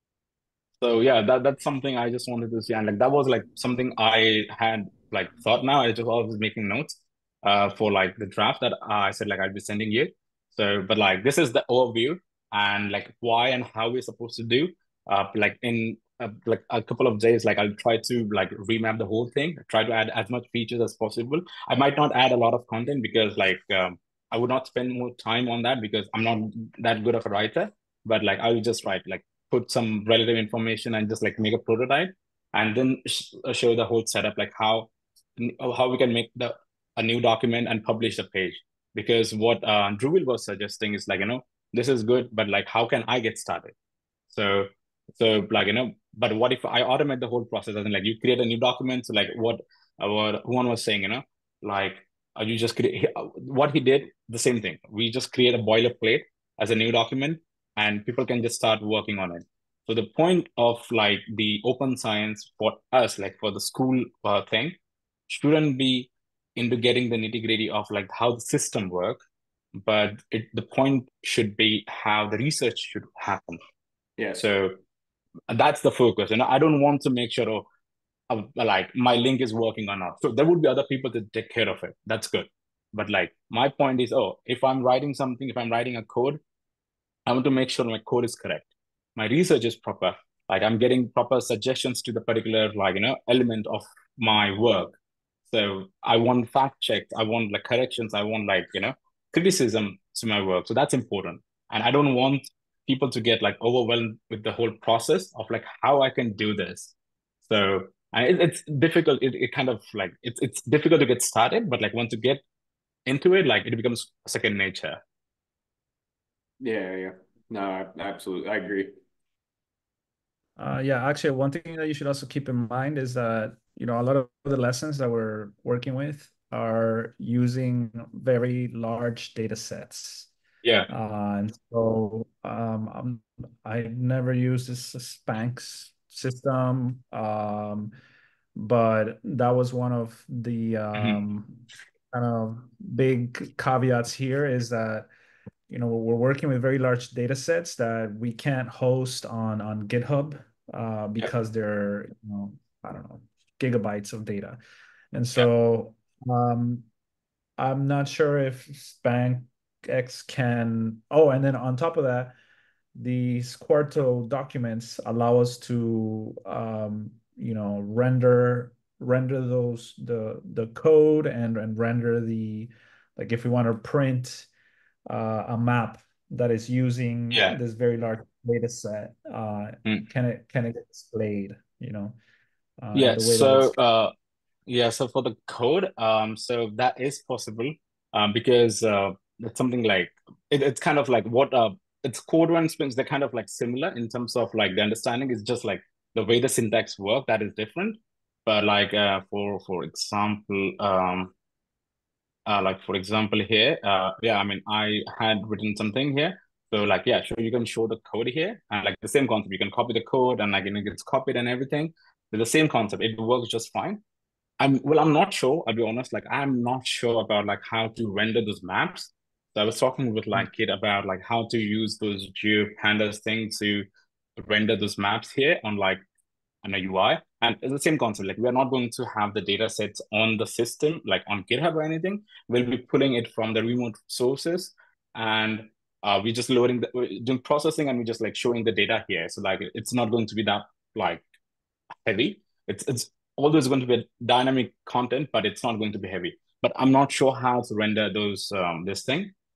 So yeah, that that's something I just wanted to see, and like that was like something I had like thought. Now I just always making notes, uh, for like the draft that I said like I'd be sending you. So, but like this is the overview and like why and how we're supposed to do. Uh, like in uh, like a couple of days, like I'll try to like remap the whole thing, try to add as much features as possible. I might not add a lot of content because like um, I would not spend more time on that because I'm not that good of a writer. But like I will just write like put some relative information and just like make a prototype and then sh- show the whole setup like how how we can make the a new document and publish the page because what uh, Dhruvil was suggesting is like you know this is good but like how can I get started so so like you know but what if I automate the whole process and like you create a new document so like what uh, what Juan was saying you know like uh, you just create what he did the same thing we just create a boilerplate as a new document and people can just start working on it. So the point of like the open science for us, like for the school uh, thing, shouldn't be into getting the nitty gritty of like how the system work, but it the point should be how the research should happen. Yeah. So that's the focus, and I don't want to make sure oh, like my link is working or not. So there would be other people to take care of it. That's good. But like my point is, oh, if I'm writing something, if I'm writing a code, I want to make sure my code is correct. My research is proper. Like I'm getting proper suggestions to the particular like you know element of my work. So I want fact checks. I want like corrections. I want like you know criticism to my work. So that's important. And I don't want people to get like overwhelmed with the whole process of like how I can do this. So and it, it's difficult. It, it kind of like it's it's difficult to get started, but like once you get into it, like it becomes second nature. Yeah, yeah. No, absolutely. I agree. Uh, yeah, actually, one thing that you should also keep in mind is that, you know, a lot of the lessons that we're working with are using very large data sets. Yeah. Uh, and so um, I never used this Sphinx system, um, but that was one of the um, kind of big caveats here is that you know we're working with very large data sets that we can't host on on GitHub uh, because they're you know I don't know gigabytes of data, and so um, I'm not sure if Sphinx can. Oh, and then on top of that, these Quarto documents allow us to um, you know render render those the the code and and render the like if we want to print uh, a map that is using Yeah. this very large data set uh, Mm. can it can it get displayed you know uh, Yeah, the way that so uh yeah, so for the code, um so that is possible um because uh it's something like it, it's kind of like what uh it's code and Sphinx they're kind of like similar in terms of like the understanding is just like the way the syntax work that is different. But like uh for for example um uh, like for example here, uh, yeah, I mean, I had written something here. So like, yeah, sure, you can show the code here and like the same concept, you can copy the code and like, it gets copied and everything. With the same concept, it works just fine. I'm, well, I'm not sure, I'll be honest, like I'm not sure about like how to render those maps. So I was talking with like Kit about like how to use those GeoPandas thing to render those maps here on like on a UI. And it's the same concept. Like we're not going to have the data sets on the system, like on GitHub or anything. We'll be pulling it from the remote sources and uh, we're just loading the we're doing processing and we're just like showing the data here. So like it's not going to be that like heavy. It's it's always going to be dynamic content, but it's not going to be heavy. But I'm not sure how to render those um this thing,